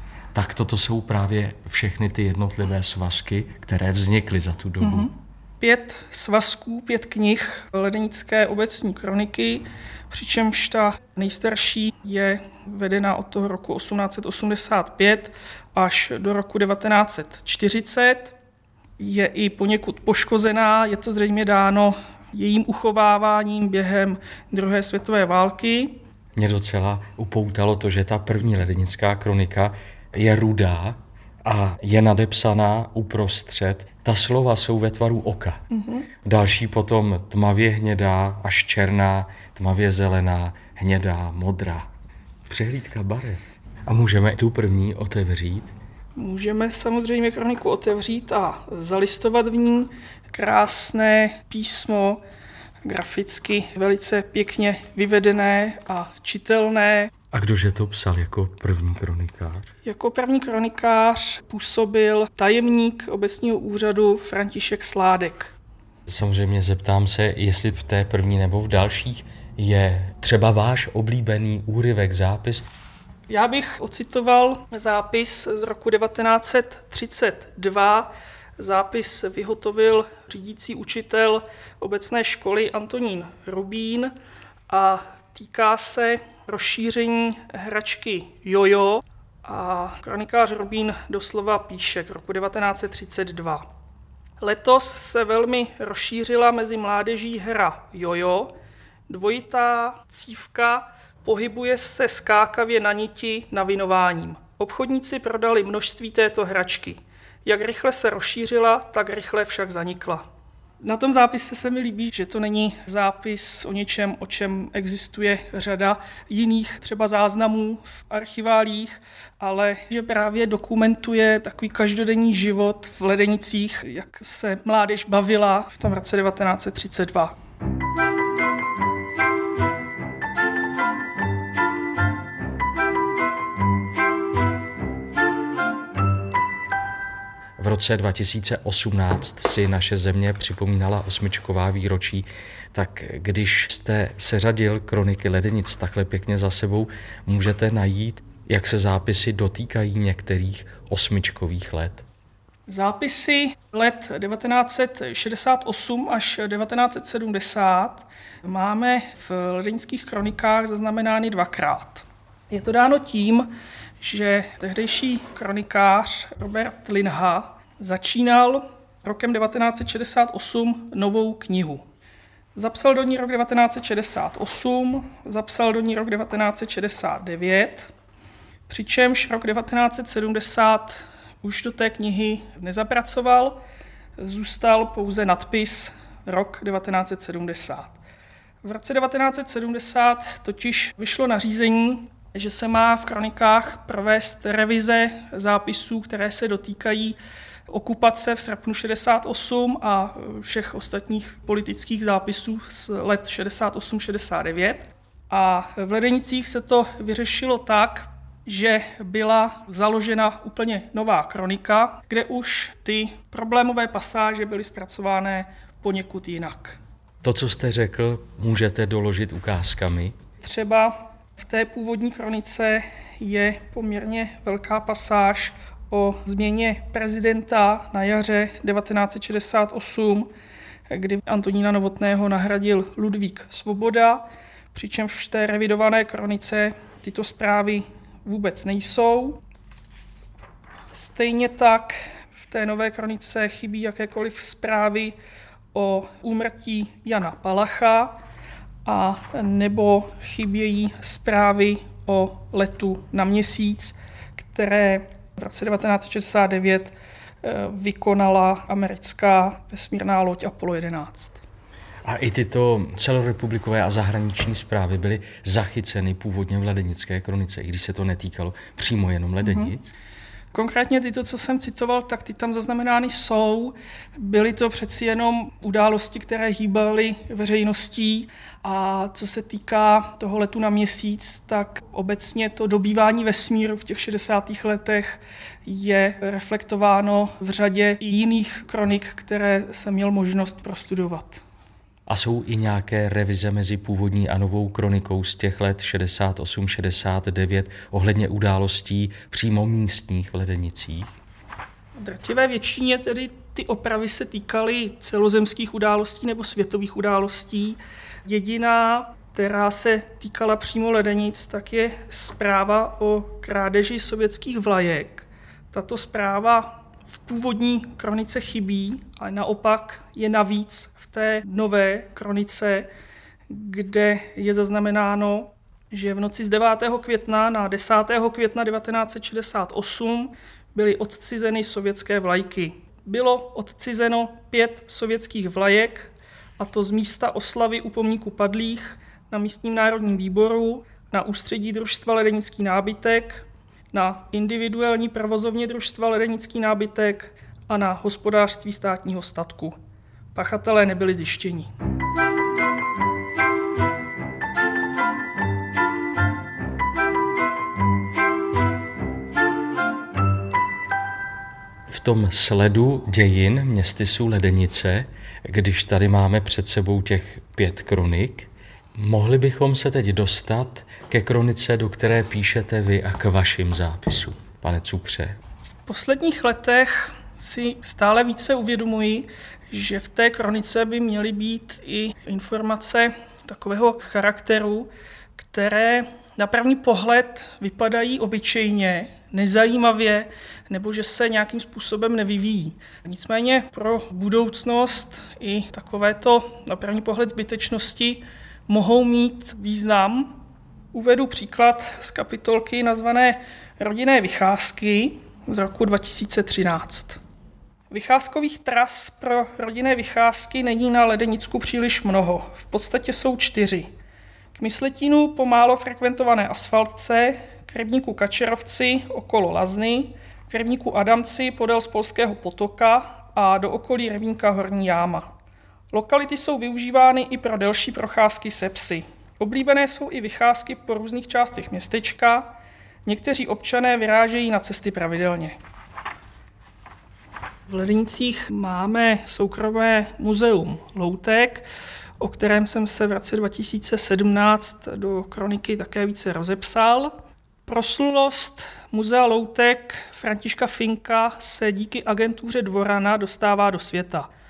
Tak toto jsou právě všechny ty jednotlivé svazky, které vznikly za tu dobu. Mm-hmm. Pět svazků, pět knih Ledenické obecní kroniky, přičemž ta nejstarší je vedena od toho roku 1885 až do roku 1940 je i poněkud poškozená, je to zřejmě dáno jejím uchováváním během druhé světové války. Mě docela upoutalo to, že ta první ledenická kronika je rudá a je nadepsaná uprostřed. Ta slova jsou ve tvaru oka. Mm-hmm. Další potom tmavě hnědá až černá, tmavě zelená, hnědá, modrá. Přehlídka barev. A můžeme tu první otevřít? Můžeme samozřejmě kroniku otevřít a zalistovat v ní krásné písmo, graficky velice pěkně vyvedené a čitelné. A kdože to psal jako první kronikář? Jako první kronikář působil tajemník obecního úřadu František Sládek. Samozřejmě zeptám se, jestli v té první nebo v dalších je třeba váš oblíbený úryvek, zápis, já bych ocitoval zápis z roku 1932. Zápis vyhotovil řídící učitel obecné školy Antonín Rubín a týká se rozšíření hračky Jojo a kronikář Rubín doslova píše k roku 1932. Letos se velmi rozšířila mezi mládeží hra Jojo, dvojitá cívka Pohybuje se skákavě na niti navinováním. Obchodníci prodali množství této hračky. Jak rychle se rozšířila, tak rychle však zanikla. Na tom zápise se mi líbí, že to není zápis o něčem, o čem existuje řada jiných třeba záznamů v archiválích, ale že právě dokumentuje takový každodenní život v Ledenicích, jak se mládež bavila v tom roce 1932. roce 2018 si naše země připomínala osmičková výročí, tak když jste seřadil kroniky Ledenic takhle pěkně za sebou, můžete najít, jak se zápisy dotýkají některých osmičkových let. Zápisy let 1968 až 1970 máme v ledenických kronikách zaznamenány dvakrát. Je to dáno tím, že tehdejší kronikář Robert Linha začínal rokem 1968 novou knihu. Zapsal do ní rok 1968, zapsal do ní rok 1969. Přičemž rok 1970 už do té knihy nezapracoval, zůstal pouze nadpis rok 1970. V roce 1970 totiž vyšlo nařízení, že se má v kronikách provést revize zápisů, které se dotýkají okupace v srpnu 68 a všech ostatních politických zápisů z let 68-69. A v Ledenicích se to vyřešilo tak, že byla založena úplně nová kronika, kde už ty problémové pasáže byly zpracované poněkud jinak. To, co jste řekl, můžete doložit ukázkami? Třeba v té původní kronice je poměrně velká pasáž o změně prezidenta na jaře 1968, kdy Antonína Novotného nahradil Ludvík Svoboda, přičemž v té revidované kronice tyto zprávy vůbec nejsou. Stejně tak v té nové kronice chybí jakékoliv zprávy o úmrtí Jana Palacha a nebo chybějí zprávy o letu na měsíc, které v roce 1969 eh, vykonala americká vesmírná loď Apollo 11. A i tyto celorepublikové a zahraniční zprávy byly zachyceny původně v ledenické kronice, i když se to netýkalo přímo jenom ledenic. Mm-hmm. Konkrétně tyto, co jsem citoval, tak ty tam zaznamenány jsou. Byly to přeci jenom události, které hýbaly veřejností a co se týká toho letu na měsíc, tak obecně to dobývání vesmíru v těch 60. letech je reflektováno v řadě jiných kronik, které jsem měl možnost prostudovat. A jsou i nějaké revize mezi původní a novou kronikou z těch let 68-69 ohledně událostí přímo místních v Ledenicích? Drtivé většině tedy ty opravy se týkaly celozemských událostí nebo světových událostí. Jediná, která se týkala přímo Ledenic, tak je zpráva o krádeži sovětských vlajek. Tato zpráva v původní kronice chybí, ale naopak je navíc té nové kronice, kde je zaznamenáno, že v noci z 9. května na 10. května 1968 byly odcizeny sovětské vlajky. Bylo odcizeno pět sovětských vlajek, a to z místa oslavy u pomníku padlých na místním národním výboru, na ústředí družstva Ledenický nábytek, na individuální provozovně družstva Ledenický nábytek a na hospodářství státního statku. Pachatelé nebyli zjištěni. V tom sledu dějin městysu Ledenice, když tady máme před sebou těch pět kronik, mohli bychom se teď dostat ke kronice, do které píšete vy a k vašim zápisům, pane Cukře. V posledních letech si stále více uvědomuji, že v té kronice by měly být i informace takového charakteru, které na první pohled vypadají obyčejně, nezajímavě, nebo že se nějakým způsobem nevyvíjí. Nicméně pro budoucnost i takovéto na první pohled zbytečnosti mohou mít význam. Uvedu příklad z kapitolky nazvané Rodinné vycházky z roku 2013. Vycházkových tras pro rodinné vycházky není na Ledenicku příliš mnoho. V podstatě jsou čtyři. K Mysletínu po málo frekventované asfaltce, k rybníku Kačerovci okolo Lazny, k rybníku Adamci podél z Polského potoka a do okolí rybníka Horní jáma. Lokality jsou využívány i pro delší procházky se psy. Oblíbené jsou i vycházky po různých částech městečka, někteří občané vyrážejí na cesty pravidelně. V Ledenicích máme soukromé muzeum Loutek, o kterém jsem se v roce 2017 do kroniky také více rozepsal. Proslulost muzea Loutek Františka Finka se díky agentuře Dvorana dostává do světa.